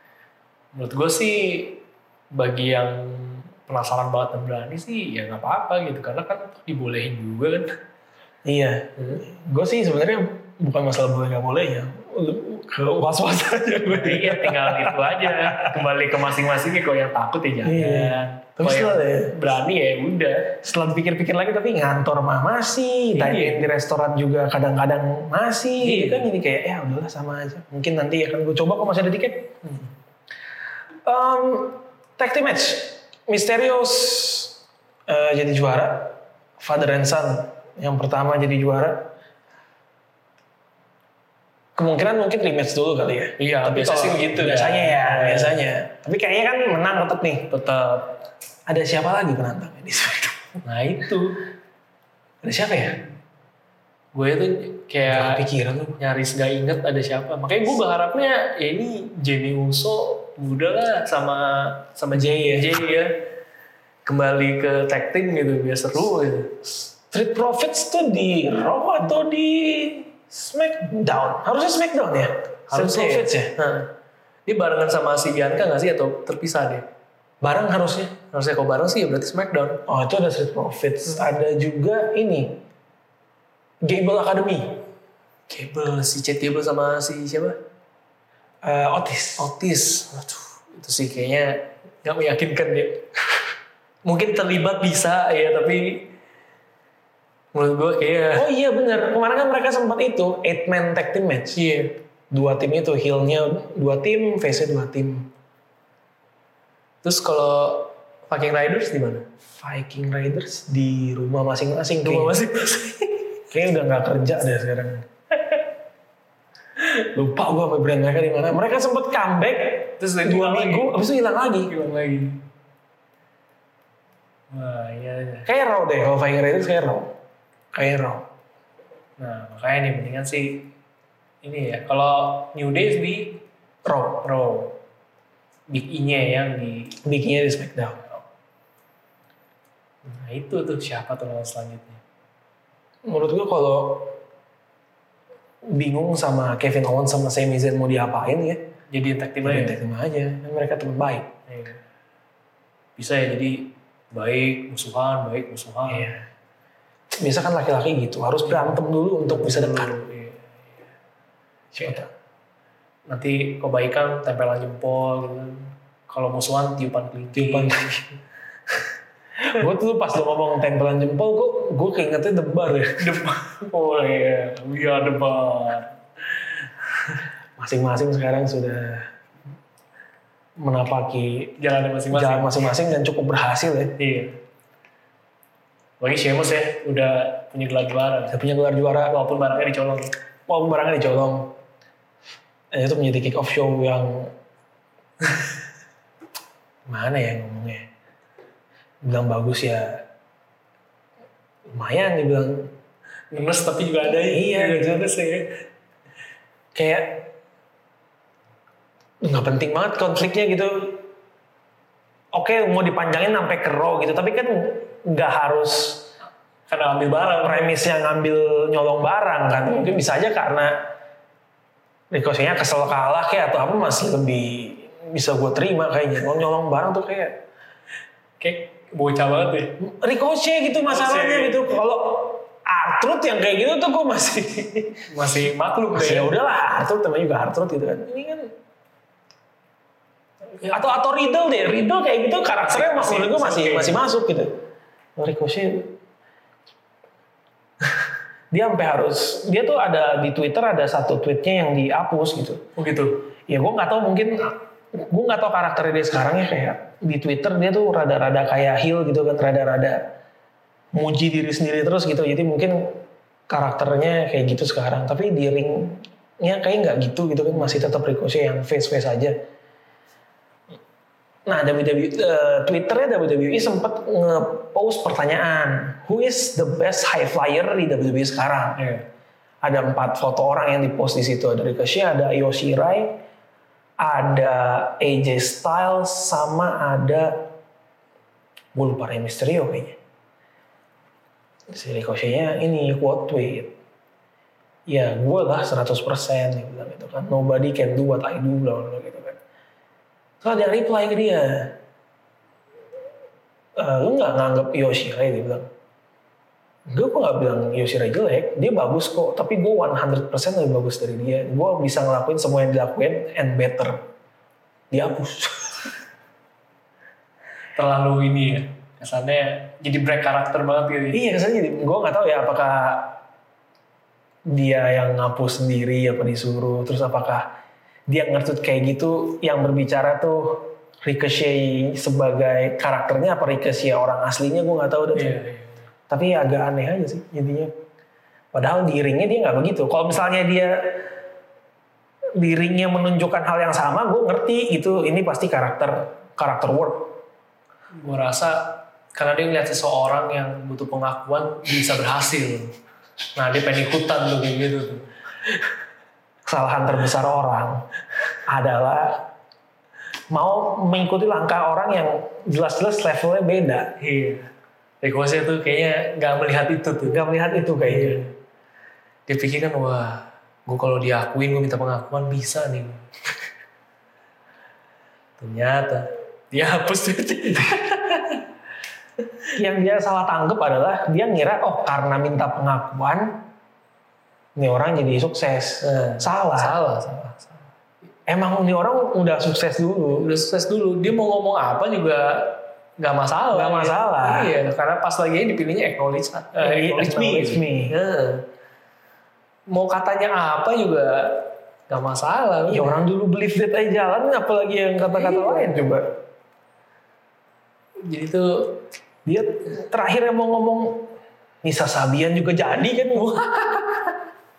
menurut gue sih bagi yang penasaran banget dan berani sih ya nggak apa-apa gitu karena kan dibolehin juga kan Iya. Gue sih sebenarnya bukan masalah boleh nggak boleh ya. Ke was-was aja gue. Jadi ya tinggal itu aja kembali ke masing-masingnya kalau yang takut ya jangan Iya. Tapi Kalau setelah, ya, yang berani ya udah setelah dipikir-pikir lagi tapi ngantor mah masih, Iya. dine in di restoran juga kadang-kadang masih. Iya. Gitu kan jadi kayak ya udahlah sama aja. Mungkin nanti akan gue coba kok masih ada tiket. Um, tag team match, Misterios eh, jadi juara, Father and Son yang pertama jadi juara. Kemungkinan mungkin rematch dulu kali ya. iya biasa Kalau- sih gitu Biasanya ya, Iya. biasanya. Tapi kayaknya kan menang tetap nih. tetap Ada siapa lagi penantangnya di SmackDown? nah itu Ada siapa ya? gue itu Gak kayak kepikiran tuh. nyaris gak inget ada siapa makanya gue berharapnya ya ini Jenny Uso udah lah sama sama Jay ya Jay ya kembali ke tag team gitu biar seru gitu Street Profits tuh di Raw atau di SmackDown? Harusnya SmackDown ya? Street Harusnya ya. Profits ya? Nah, dia barengan sama si Bianca nggak sih atau terpisah deh? Bareng harusnya. Harusnya kalau bareng sih ya berarti Smackdown. Hmm. Oh itu ada Street Profits. Ada juga ini. Gable Academy. Cable, si Chad Cable sama si siapa? Eh, Otis. Otis. Waduh, itu sih kayaknya nggak meyakinkan dia. Mungkin terlibat bisa ya tapi menurut gua kayak Oh iya bener. Kemarin kan mereka sempat itu. Eight man tag team match. iya. Dua tim itu. Heel-nya dua tim. Face-nya dua tim. Terus kalau Viking Riders di mana? Viking Raiders di rumah masing-masing. kayaknya. Rumah masih Kayaknya udah nggak kerja deh sekarang. Lupa gue apa brand mereka di mana. Mereka sempat comeback Terus dua minggu, abis itu hilang lagi. hilang lagi. Wah iya. iya. Kayak Raw deh, kalau Viking Raiders kayak Raw. Kayak Raw. Nah, makanya nih mendingan sih ini ya. Kalau New Day di Raw. Pro Big E-nya yang di Bikinnya di Smackdown. Nah, itu tuh siapa tuh lawan selanjutnya. Menurut gue kalau bingung sama Kevin Owens sama Sami Zayn mau diapain ya, Jadi tag team ya. aja. tag team aja. Mereka teman baik. Iya. Bisa ya jadi baik musuhan, baik musuhan. Iya. Biasa kan laki-laki gitu, harus berantem dulu untuk bisa dekat. Iya. Siapa tahu. Nanti kebaikan tempelan jempol gitu. kan. Kalau musuhan tiupan kelinci. Tiupan gue tuh pas lu ngomong tempelan jempol, gue gue keingetnya debar ya. Depan. Oh iya, we are the bar. masing-masing sekarang sudah menapaki Jalannya masing-masing. jalan masing-masing dan cukup berhasil ya. Iya. Bagi Sheamus ya, udah punya gelar-gelaran. Udah punya gelar juara, Walaupun barangnya dicolong. walaupun barangnya dicolong. Dan Eh, itu menjadi kick off show yang mana ya ngomongnya bilang bagus ya lumayan dibilang Ngenes tapi juga ada Iya. Nggak jelas ya. kayak nggak penting banget konfliknya gitu oke mau dipanjangin sampai ke Raw gitu tapi kan nggak harus Karena ambil barang. barang premis yang ngambil nyolong barang kan mungkin bisa aja karena Ricochetnya kesel kalah kayak atau apa masih lebih bisa gue terima kayaknya kalau nyolong barang tuh kayak Kayak bocah banget deh. Ricochet gitu masalahnya Ricochet. gitu kalau Artrud yang kayak gitu tuh gue masih Masih maklum deh. ya udahlah Artrud temen juga Artrud gitu kan ini kan atau atau Riddle deh Riddle kayak gitu karakternya masih Masih- menurut gue masih masih oke. masih masuk gitu Ricochet dia sampai harus dia tuh ada di Twitter ada satu tweetnya yang dihapus gitu Oh gitu. ya gue nggak tahu mungkin gue nggak tahu karakternya dia sekarang ya kayak di Twitter dia tuh rada-rada kayak heel gitu kan rada-rada muji diri sendiri terus gitu jadi mungkin karakternya kayak gitu sekarang tapi di ringnya kayak nggak gitu gitu kan masih tetap Ricochet yang face face aja nah WWE eh, Twitternya WWE sempat nge-post pertanyaan who is the best high flyer di WWE sekarang Iya. ada empat foto orang yang dipost di situ ada Ricochet, ada Io Shirai, ada AJ Styles, sama ada gue lupa Rey Mysterio kayaknya. Si Ricochetnya ini quote tweet. Ya gue lah 100% dia bilang gitu kan. Nobody can do what I do bla bla bla gitu kan. Terus ada yang reply ke dia. "Eh, lu nggak nganggap Io Shirai dia bilang gue kok gak bilang Yoshira jelek, dia bagus kok, tapi gue 100% lebih bagus dari dia. Gue bisa ngelakuin semua yang dilakuin and better. Dihapus. Terlalu ini ya. Kesannya jadi break karakter banget gitu. iya kesannya jadi, gue gak tahu ya apakah dia yang ngapus sendiri apa disuruh, terus apakah dia ngertut kayak gitu yang berbicara tuh Ricochet sebagai karakternya apa Ricochet orang aslinya gue gak tahu deh. Iya. tapi ya agak aneh aja sih jadinya padahal di ringnya dia nggak begitu kalau misalnya dia di ringnya menunjukkan hal yang sama gue ngerti itu ini pasti karakter karakter work Gue rasa karena dia ngeliat seseorang yang butuh pengakuan bisa berhasil. Nah dia pengen ikutan tuh kayak gitu tuh. kesalahan terbesar orang adalah mau mengikuti langkah orang yang jelas-jelas levelnya beda Iya. Ricochet tuh kayaknya nggak melihat itu tuh. nggak melihat itu Iya. kayaknya Dia pikir kan wah gue kalau diakuin gue minta pengakuan bisa nih. Ternyata dia hapus tweet. yang dia salah tanggap adalah dia ngira oh karena minta pengakuan ini orang jadi sukses Nah, Eh, salah salah, salah, salah. emang ini orang udah sukses dulu Udah sukses dulu. Dia mau ngomong apa juga nggak masalah. Nggak masalah. Iya, karena pas lagi dipilihnya acknowledge. eh, it's me it's me Eh. Mau katanya apa juga nggak masalah. ya orang dulu believe that aja jalan apalagi yang kata-kata Iya. lain coba Jadi tuh dia terakhir yang mau ngomong Nisa Sabian juga jadi kan Wah,